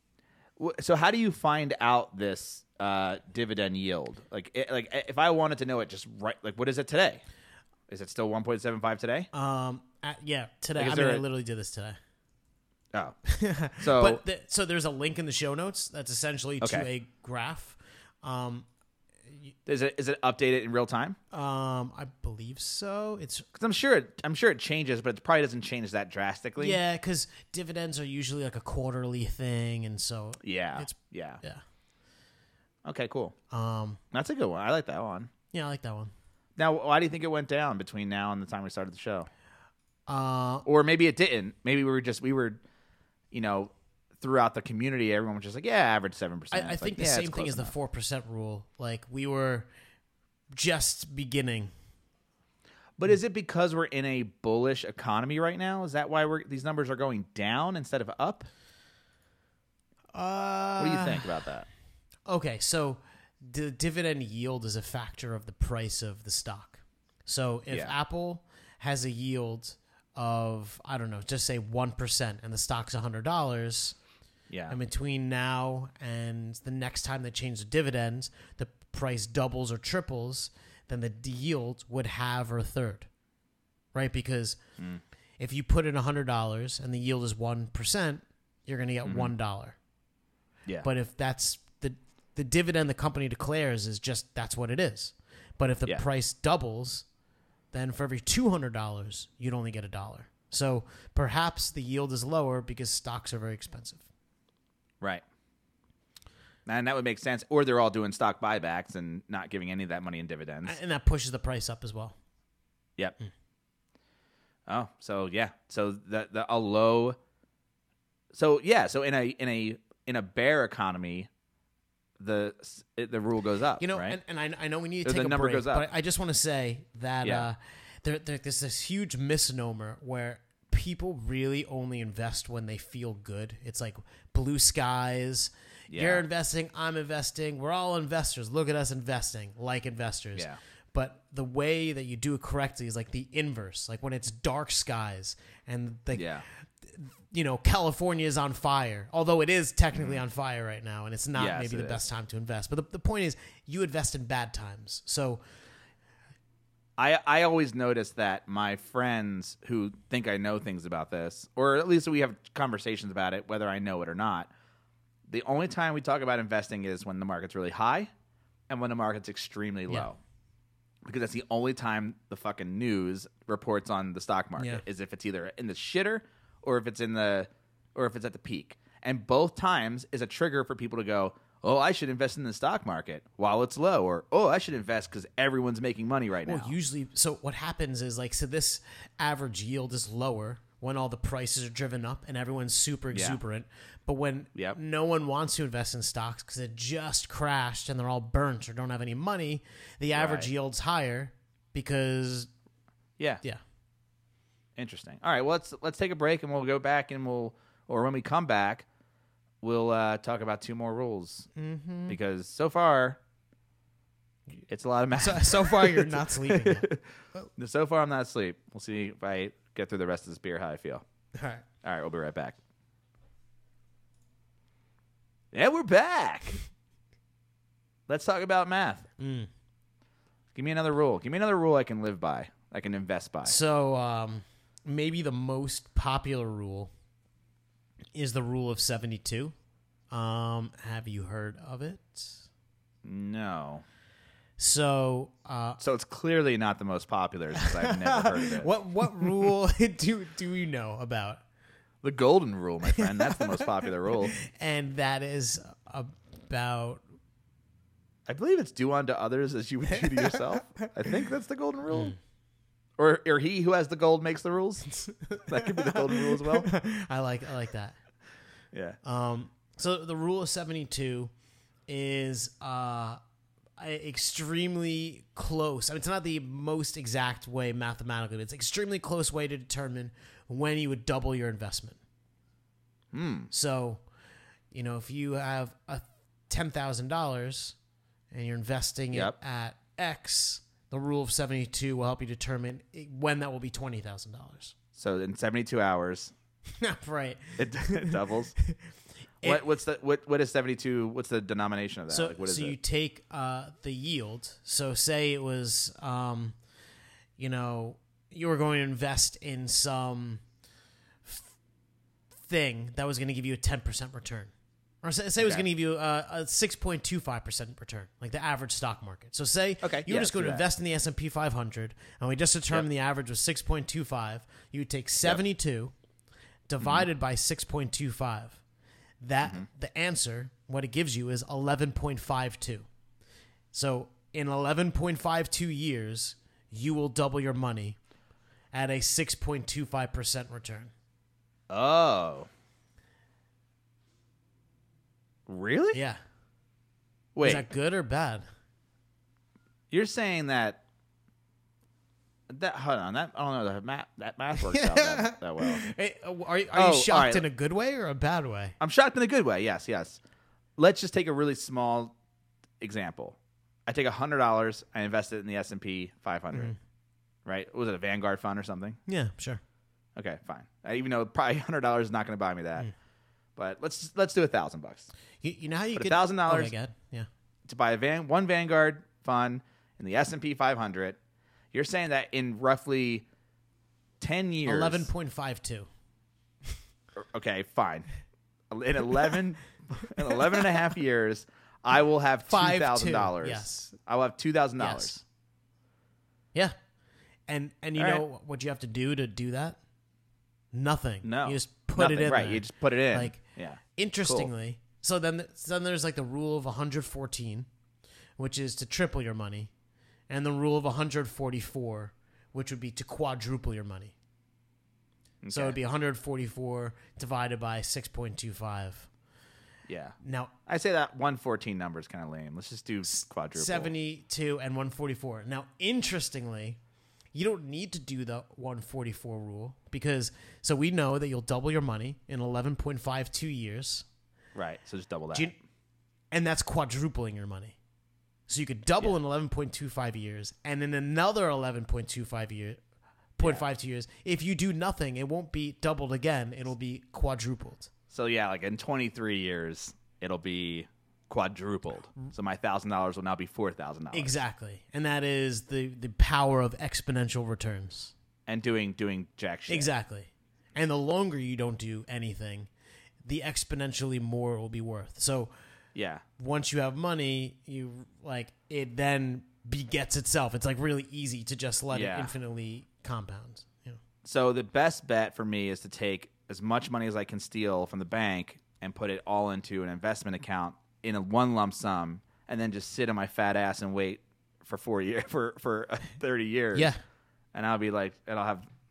w- so how do you find out this uh dividend yield? Like, i like i- if I wanted to know it, just right, like what is it today? Is it still 1.75 today? Um, uh, yeah, today. Like, is I mean, there I a- literally did this today. Oh, so But the, so there's a link in the show notes that's essentially to Okay. a graph. Um, is it is it updated in real time? um, I believe so. It's Because I'm sure it, I'm sure it changes, but it probably doesn't change that drastically. yeah, because dividends are usually like a quarterly thing, and so yeah, It's- yeah. yeah, Okay, cool. um, That's a good one. I like that one. yeah, I like that one. Now, why do you think it went down between now and the time we started the show? Uh, Or maybe it didn't. Maybe we were just we were, you know, throughout the community, everyone was just like, yeah, average seven I, percent. I think the same thing as the four percent rule. Like we were just beginning. But is it because we're in a bullish economy right now? Is that why we're these numbers are going down instead of up? Uh, What do you think about that? Okay, so the dividend yield is a factor of the price of the stock. So if Yeah. Apple has a yield of I don't know, just say one percent, and the stock's hundred dollars, Yeah. and between now and the next time they change the dividends, the price doubles or triples, then the d- yield would have or third, right? Because if you put in hundred dollars and the yield is one percent, you're going to get one dollar. yeah. But if that's the the dividend the company declares is just that's what it is. But if the Yeah. price doubles, then for every two hundred dollars, you'd only get a dollar. So perhaps the yield is lower because stocks are very expensive. Right. And that would make sense. Or they're all doing stock buybacks and not giving any of that money in dividends. And that pushes the price up as well. yep. Hmm. Oh, so yeah. So the the a low So yeah, so in a in a in a bear economy the the rule goes up, You know, right? and, and I, I know we need to So take the a number break, goes up. but I just want to say that Yeah. uh, there, there, there's this huge misnomer where people really only invest when they feel good. It's like blue skies. You're Yeah. investing. I'm investing. We're all investors. Look at us investing like investors. Yeah. But the way that you do it correctly is like the inverse. Like when it's dark skies and like yeah. you know California is on fire, although it is technically on fire right now, and it's not Yes, maybe it the is. best time to invest. But the, the point is, you invest in bad times. So I, I always notice that my friends who think I know things about this, or at least we have conversations about it, whether I know it or not, the only time we talk about investing is when the market's really high and when the market's extremely low. Because that's the only time the fucking news reports on the stock market Yeah. is if it's either in the shitter or if it's in the or if it's at the peak. And both times is a trigger for people to go, "Oh, I should invest in the stock market while it's low," or "Oh, I should invest because everyone's making money right now." well, usually, so what happens is like so this average yield is lower when all the prices are driven up and everyone's super exuberant. But when Yep. no one wants to invest in stocks because it just crashed and they're all burnt or don't have any money, the average Right. yield's higher because Yeah. yeah. Interesting. All right. Well, let's let's take a break and we'll go back and we'll or when we come back, we'll uh, talk about two more rules mm-hmm. because so far it's a lot of math. So, so far, you're not sleeping. Yet. so far, I'm not asleep. We'll see if I get through the rest of this beer how I feel. All right. All right. We'll be right back. And we're back. let's talk about math. Give me another rule. Give me another rule I can live by. I can invest by. So um, maybe the most popular rule is the rule of 72. Um, have you heard of it? No. So uh, So it's clearly not the most popular since I've never heard of it. what what rule do do you know about? The golden rule, my friend. That's the most popular rule. And that is about I believe it's do unto others as you would do to yourself. I think that's the golden rule. Hmm. Or, or he who has the gold makes the rules. That could be the golden rule as well. I like I like that. Yeah. Um, so the rule of 72 is uh, I- extremely close. I mean, it's not the most exact way mathematically, but it's extremely close way to determine when you would double your investment. So, you know, if you have a $10,000 and you're investing Yep. it at X, the rule of 72 will help you determine i- when that will be $20,000. So in 72 hours, right. it, it doubles. what, what's the what, what is 72? What's the denomination of that? So, like what is so you it? take uh, the yield. So say it was, um, you know, you were going to invest in some f- thing that was going to give you a 10% return. Or say, say it was Okay. going to give you a, a 6.25% return, like the average stock market. So say Okay, you were yeah, just going to let's do that. invest in the S&P 500, and we just determined the average was 6.25. You would take 72 divided Mm-hmm. by 6.25. That the answer, what it gives you is 11.52. So in 11.52 years, you will double your money at a 6.25% return. Oh. Really? Yeah. Wait, Is that good or bad? you're saying that that hold on, that I don't know that math that math works out that, that well. Hey, uh, are are you Oh, all shocked right. in a good way or a bad way? I'm shocked in a good way. Yes, yes. Let's just take a really small example. I take hundred dollars. I invest it in the S and P 500. Right? Was it a Vanguard fund or something? Yeah, sure. Okay, fine. I even though probably hundred dollars is not going to buy me that, but let's let's do a thousand bucks You, you know how you But could $1,000 Oh my god. Yeah. to buy a van one Vanguard fund in the S and P 500. You're saying that in roughly ten years, 11.52. Okay, fine. In 11, in 11 and a half years, I will have Five, $2,000. two, yes. I will have $2,000. Yes. Yeah. And and you All right. know what you have to do to do that? Nothing. No. You just put Nothing, it in Right. there. You just put it in. Like- yeah. Interestingly, so then so then there's like the rule of 114, which is to triple your money, and the rule of 144, which would be to quadruple your money. So it'd Okay. be 144 divided by 6.25. Yeah. Now I say that 114 number is kind of lame. Let's just do quadruple. 72 and 144. Now, interestingly, you don't need to do the 144 rule because so we know that you'll double your money in 11.52 years, Right. So just double that. Do you- and that's quadrupling your money. So you could double in 11.25 years and in another 11.25 year 0.52 years. If you do nothing, it won't be doubled again, it'll be quadrupled. so yeah, like in 23 years, it'll be quadrupled. Mm-hmm. So my $1,000 will now be $4,000. Exactly. And that is the the power of exponential returns. And doing doing jack shit. Exactly. And the longer you don't do anything, the exponentially more it will be worth. So Yeah. once you have money, you like it then begets itself. It's like really easy to just let Yeah. it infinitely compound. You know? So the best bet for me is to take as much money as I can steal from the bank and put it all into an investment account in a one lump sum, and then just sit on my fat ass and wait for four year for for uh, thirty years. Yeah. and I'll be like, and I'll have